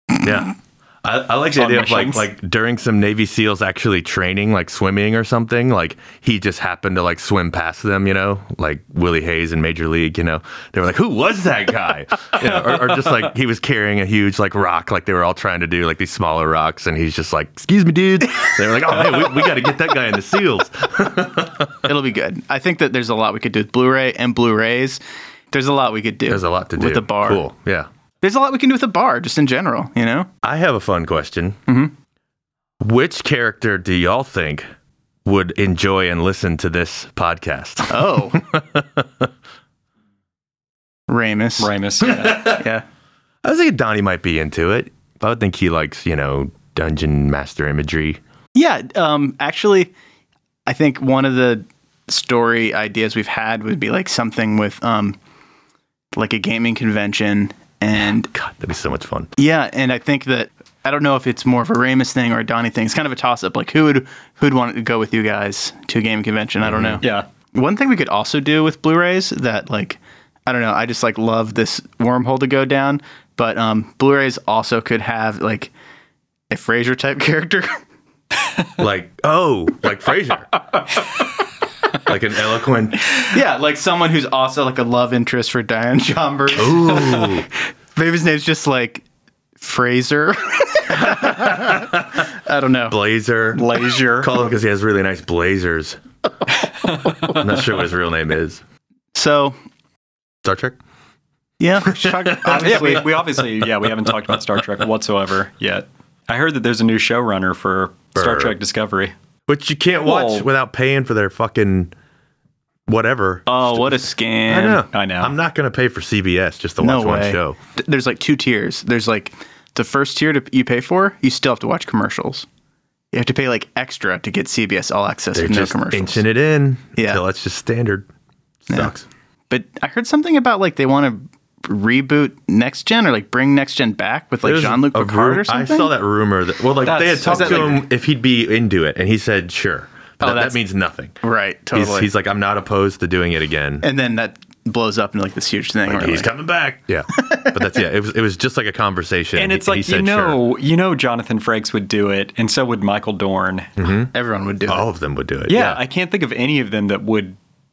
yeah. I, I like the On idea of like missions. like during some Navy SEALs actually training, like swimming or something. Like he just happened to like swim past them, you know, like Willie Hayes in Major League. You know, they were like, "Who was that guy?" you know, or, or just like he was carrying a huge like rock, like they were all trying to do like these smaller rocks, and he's just like, "Excuse me, dudes." They were like, "Oh man, we, we got to get that guy in the SEALs." It'll be good. I think that there's a lot we could do with Blu-ray and Blu-rays. There's a lot we could do. There's a lot to do with the bar. Cool, yeah. There's a lot we can do with the bar, just in general. You know, I have a fun question. Mm-hmm. Which character do y'all think would enjoy and listen to this podcast? Oh. Ramus. Ramus. Yeah. Yeah. I was thinking Donnie might be into it. I would think he likes, you know, dungeon master imagery. Yeah. Um, actually, I think one of the story ideas we've had would be like something with um, like a gaming convention. And God, that'd be so much fun. yeah, and I think that I don't know if it's more of a Ramus thing or a Donnie thing. It's kind of a toss up. Like who would who'd want to go with you guys to a gaming convention? I don't know. Mm-hmm. yeah. One thing we could also do with Blu-rays that like I don't know, I just like love this wormhole to go down, but um Blu-rays also could have like a Frasier type character. Like, oh, like Frasier. like an eloquent. yeah, like someone who's also like a love interest for Diane Chambers. Oh. Ooh. Maybe his name's just like Fraser. I don't know. Blazer. Lazier. Call him because he has really nice blazers. I'm not sure what his real name is. So, Star Trek? yeah, Chuck- yeah, obviously we, we obviously yeah we haven't talked about Star Trek whatsoever yet. I heard that there's a new showrunner for Star Burr. Trek Discovery. Which you can't watch Whoa. without paying for their fucking whatever. Oh, what a scam. I know. I know. I'm not going to pay for CBS just to watch No one way. show. Th- There's like two tiers. There's like the first tier to, you pay for, you still have to watch commercials. You have to pay like extra to get CBS All Access They're with no just commercials. inching it in Yeah. until it's just standard. Sucks. But I heard something about like they want to reboot Next Gen or like bring Next Gen back with like There's Jean Luc a Picard ru- or something. I saw that rumor. That, well, like they had That's- talked is to that like- him if he'd be into it, and he said sure. But Oh, that, that that's- means nothing. Right, He's, totally. he's like, I'm not opposed to doing it again. and then that blows up into like this huge thing. where, He's like, coming back. Yeah, but that's yeah. It was it was just like a conversation, and it's he- like he you said, sure. know, you know, Jonathan Frakes would do it, and so would Michael Dorn. Mm-hmm. everyone would do it. all of them would do it. Yeah, I can't think of any of them that would